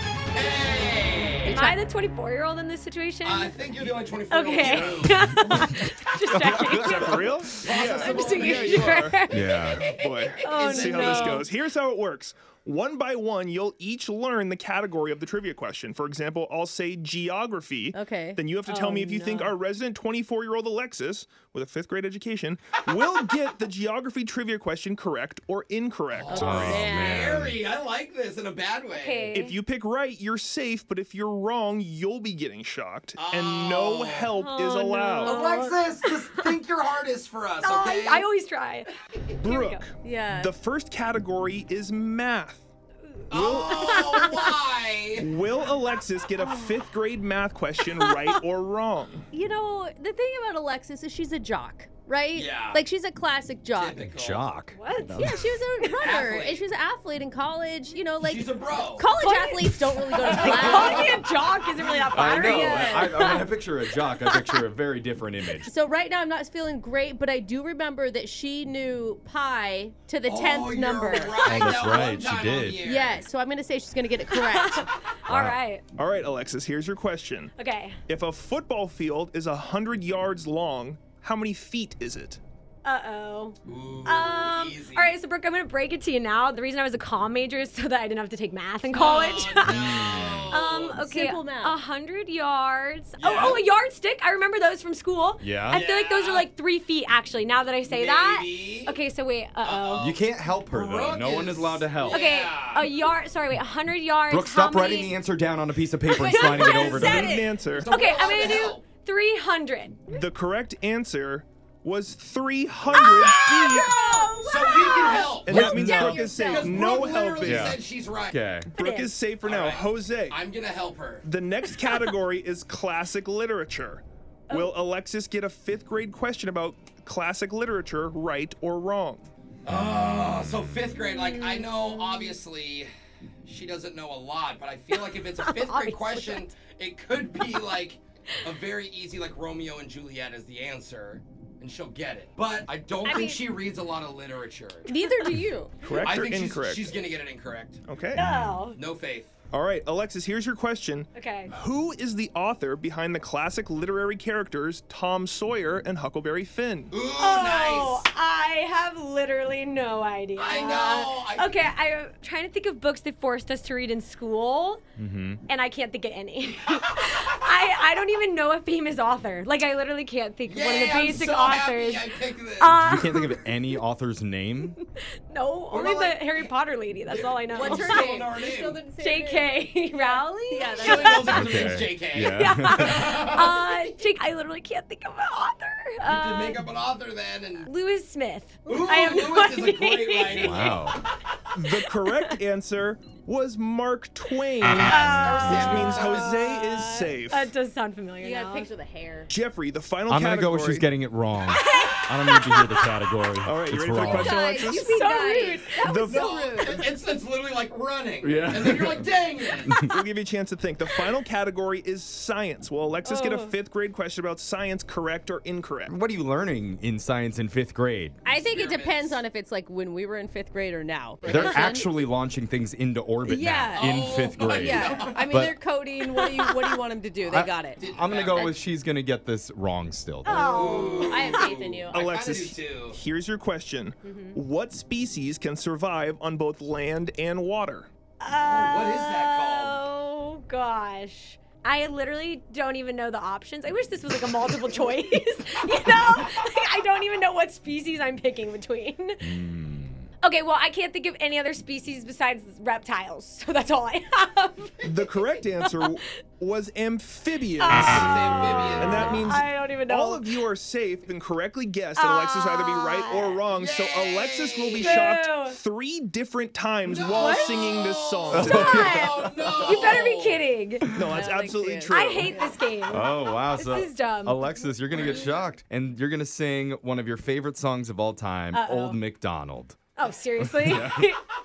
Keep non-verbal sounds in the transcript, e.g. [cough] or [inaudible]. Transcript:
Am I the 24 year old in this situation? I think you're the only 24 okay. [laughs] [laughs] Just [laughs] Is checking. that for real? yeah. Just to Yeah, make you sure. are. Yeah. boy. [laughs] Oh, See how this no. goes. Here's how it works. One by one, you'll each learn the category of the trivia question. For example, I'll say geography. Okay. Then you have to tell Oh, me if you think no. our resident 24 year old Alexis, with a fifth grade education, will get the geography trivia question correct or incorrect. Oh. Harry, I like this in a bad way. Okay. If you pick right, you're safe, but if you're wrong, you'll be getting shocked, and no help is Oh, no. allowed. Alexis, just think your hardest for us, Oh, okay? I, I always try. we go. Brooke, Yeah. the first category is math. oh, why? Will Alexis get a fifth grade math question right or wrong? you know, the thing about Alexis is she's a jock, right? Yeah. Like she's a classic jock. Typical. Jock. What? Yeah, she was a runner Athlete. and she was an athlete in college. You know, like She's a bro. college Call me- athletes don't really go [laughs] to Calling me class. a jock isn't really that I know. flattering. I, I, when I picture a jock, I picture a very different image. So right now I'm not feeling great, but I do remember that she knew pi to the tenth oh, number. You're right. Oh, that's that one right, she time on did. the air. Yes, so I'm gonna say she's gonna get it [laughs] correct. All right. All right, Alexis, here's your question. Okay. If a football field is 100 yards long, how many feet is it? Uh oh. Ooh, Um, easy. all right, so Brooke, I'm gonna break it to you now. The reason I was a comm major is so that I didn't have to take math in college. [laughs] Oh, um, okay, Simple math. a hundred yards. Yeah. Oh, oh, a yardstick. I remember those from school. Yeah. I feel like those Yeah. are like three feet actually. Now that I say Maybe. that. Okay, so wait. Uh oh. You can't help her, though. Brooke No one is is- allowed to help. Okay, Yeah. a yard. Sorry, wait. A hundred yards. Brooke, how stop many... writing the answer down on a piece of paper and sliding [laughs] it over to said me. Need an answer. Okay, We're I'm allowed gonna to do help. three hundred. The correct answer was 300 feet. So we Ah! can Ah! help. And that means Brooke is safe. Because No Brooke literally helping. Yeah. said she's right. Okay. Brooke is safe for now. All right. Jose, I'm gonna help her. [laughs] the next category is classic literature. Oh. Will Alexis get a fifth grade question about classic literature right or wrong? Oh, so fifth grade, like I know obviously she doesn't know a lot, but I feel like if it's a fifth grade question, it could be like a very easy like Romeo and Juliet is the answer. And she'll get it. But I don't think mean- she reads a lot of literature. Neither do you. Correct I or think incorrect? she's, she's gonna get it incorrect. Okay. Oh. No faith. All right, Alexis, here's your question. Okay. Who is the author behind the classic literary characters Tom Sawyer and Huckleberry Finn? Ooh, Oh, nice. I have literally no idea. I know. I, Okay, I'm trying to think of books that forced us to read in school, and I can't think of any. [laughs] I, I don't even know a famous author. Like, I literally can't think of one of Yay, the basic I'm so authors. Happy I picked this. You Uh, can't think of any author's name? no, only about, the like- Harry Potter lady. That's all I know. [laughs] What's her Still name? know her You still name. didn't say her name. J.K. [laughs] Rowling? Yeah, she only that's knows if her name's JK. [laughs] Yeah. Uh, Jake, I literally can't think of an author. To Uh, make up an author then and Lewis Smith. Ooh, I have no Lewis is a great idea. writer. wow. the [laughs] correct answer was Mark Twain, Ah. Uh, Oh. which means Jose is safe. That does sound familiar. You got now. a picture of the hair. Jeffrey, the final I'm going to category. go with she's getting it wrong. I don't need to hear the category. All right, you it's ready for the wrong. question? Guys, Alexis? you be So nice. rude. That was The- so rude. It's, it's literally like running. Yeah. And then you're like, dang it. [laughs] we'll give you a chance to think. The final category is science. Will Alexis get a Oh. fifth grade question about science correct or incorrect? What are you learning in science in fifth grade? I think it Experiments. depends on if it's like when we were in fifth grade or now. They're actually launching things into orbit now Yeah. in Oh fifth my grade. Yeah, I mean But- they're coding. What do you What do you want them to do? They I- got it. I'm going to go with she's going to get this wrong still. though. I Mm-hmm. have faith in you. I kinda Alexis, do too. here's your question. What species can survive on both land and water? Oh, What is that called? Oh gosh. I literally don't even know the options. I wish this was like a multiple [laughs] choice. you know? Like, I don't even know what species I'm picking between. Hmm. Okay, well, I can't think of any other species besides reptiles, [laughs] so that's all I have. The correct answer [laughs] w- was amphibians. Ah. Amphibian. and that means I don't even know. all of you are safe and correctly guessed that Alexis will either be right or Ah, wrong. So Yay. Alexis will be Boo. shocked three different times while singing this [laughs] song. Stop. Oh, no. You better be kidding. No, don't that's think absolutely so. true. I hate this game. Oh wow! so is dumb. Alexis, you're gonna get shocked, and you're gonna sing one of your favorite songs of all time, "Old MacDonald." Oh, seriously? [laughs]